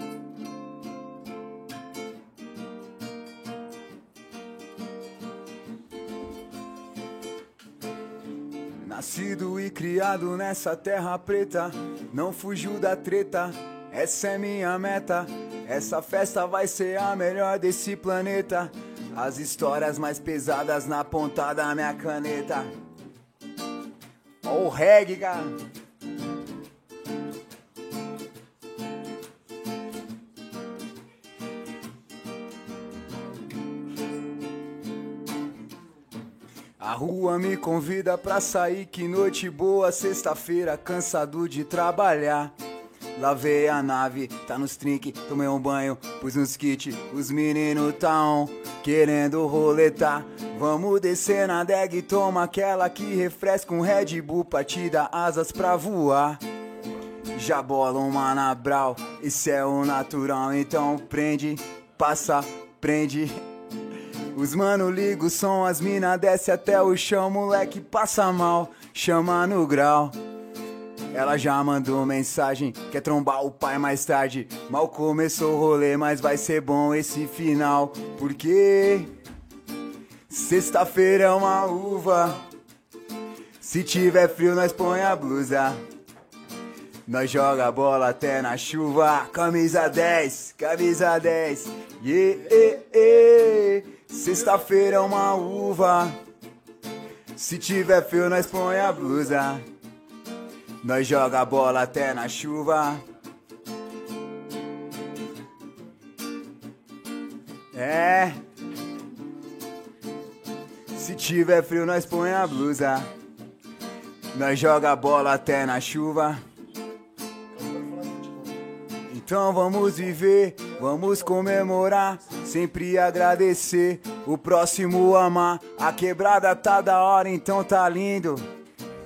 Nascido e criado nessa terra preta, não fujo da treta, essa é minha meta. Essa festa vai ser a melhor desse planeta. As histórias mais pesadas na ponta da minha caneta. Ó o reggae, cara. A rua me convida pra sair, que noite boa, sexta-feira, cansado de trabalhar. Lavei a nave, tá nos trinque, tomei um banho, pus uns kit, os menino tá on, querendo roletar. Vamos descer na deg, toma aquela que refresca um Red Bull, partida asas pra voar. Já bola um manabral, isso é o natural, então prende, passa, prende. Os mano liga o som, as mina desce até o chão, moleque passa mal, chama no grau. Ela já mandou mensagem, quer trombar o pai mais tarde. Mal começou o rolê, mas vai ser bom esse final, porque sexta-feira é uma uva. Se tiver frio, nós põe a blusa. Nós joga bola até na chuva. Camisa 10, camisa 10. Yeah, yeah, yeah. Sexta-feira é uma uva. Se tiver frio, nós põe a blusa. Nós joga bola até na chuva. É. Se tiver frio, nós põe a blusa. Nós joga bola até na chuva. Eu quero falar de futebol. Então Então vamos viver, vamos comemorar, sempre agradecer, o próximo amar. A quebrada tá da hora, então tá lindo.